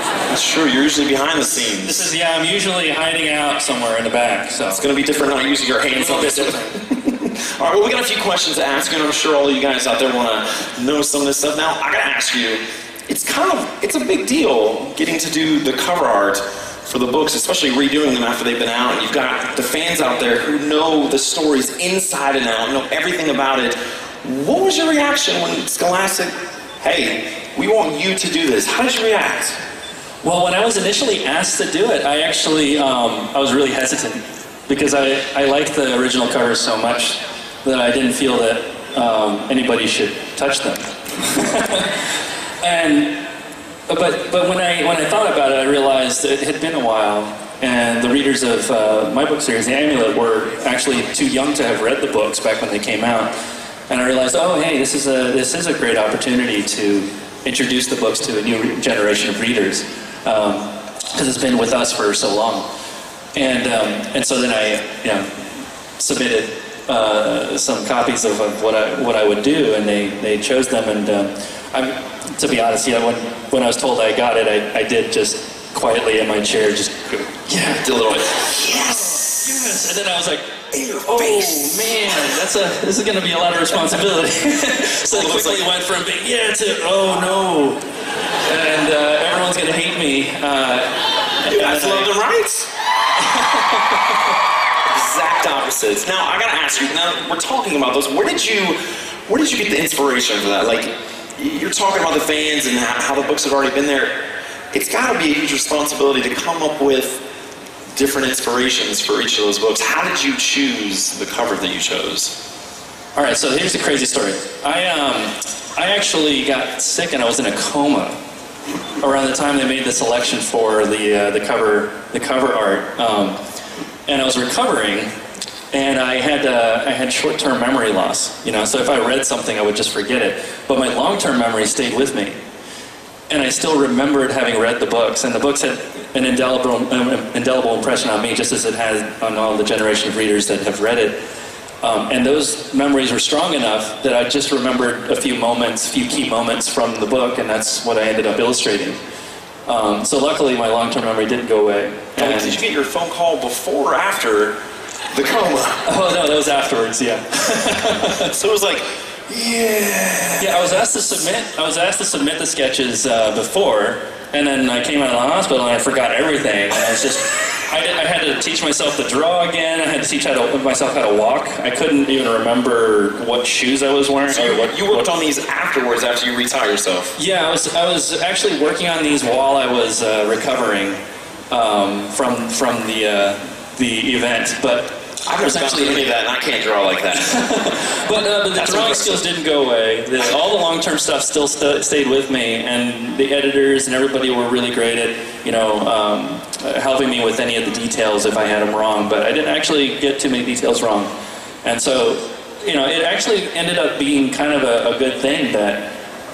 That's true. You're usually behind the scenes. This is yeah. I'm usually hiding out somewhere in the back. So It's going to be different not using your hands on this. all right, well, we got a few questions to ask and I'm sure all of you guys out there want to know some of this stuff. Now, I got to ask you, it's kind of, it's a big deal getting to do the cover art for the books, especially redoing them after they've been out. And you've got the fans out there who know the stories inside and out, know everything about it. What was your reaction when Scholastic, hey, we want you to do this? How did you react? Well, when I was initially asked to do it, I actually um, I was really hesitant because I, I liked the original covers so much that I didn't feel that um, anybody should touch them. and but but when I when I thought about it, I realized that it had been a while, and the readers of uh, my book series, The Amulet, were actually too young to have read the books back when they came out. And I realized, oh hey, this is a this is a great opportunity to introduce the books to a new generation of readers because it's been with us for so long. And um, and so then I you know submitted uh, some copies of, of what I what I would do, and they, they chose them. And um, I'm to be honest, yeah, when when I was told I got it, I, I did just quietly in my chair, just go, yeah, Did a little bit. yes. yes. And then I was like, oh man, that's a this is going to be a lot of responsibility. so I quickly went from being yeah to oh no, and uh, everyone's going to hate me. Uh, You guys love the rights. exact opposites. Now I gotta ask you. Now we're talking about those. Where did you, where did you get the inspiration for that? Like, you're talking about the fans and how, the books have already been there. It's got to be a huge responsibility to come up with different inspirations for each of those books. How did you choose the cover that you chose? All right, so here's a crazy story. I um, I actually got sick and I was in a coma around the time they made the selection for the uh, the cover the cover art, um, and I was recovering, and I had uh, I had short term memory loss. You know, so if I read something, I would just forget it. But my long term memory stayed with me, and I still remembered having read the books, and the books had an indelible um, indelible impression on me, just as it had on all the generation of readers that have read it. Um, and those memories were strong enough that I just remembered a few moments, few key moments from the book, and that's what I ended up illustrating. Um, so luckily, my long-term memory didn't go away. And- did you get your phone call before or after the coma? oh no, that was afterwards. Yeah, so it was like, yeah. yeah. I was asked to submit. I was asked to submit the sketches uh, before, and then I came out of the hospital and I forgot everything. And I was just. I, did, I had to teach myself to draw again. I had to teach how to, myself how to walk. I couldn't even remember what shoes I was wearing. So you, what, you worked what- on these afterwards after you retire yourself. Yeah, I was I was actually working on these while I was uh, recovering um, from from the uh, the event, but I've never done any of that, and I can't draw like that. But, uh, but the drawing impressive. skills didn't go away. The, all the long-term stuff still st- stayed with me, and the editors and everybody were really great at, you know, um, helping me with any of the details if I had them wrong. But I didn't actually get too many details wrong, and so, you know, it actually ended up being kind of a, a good thing that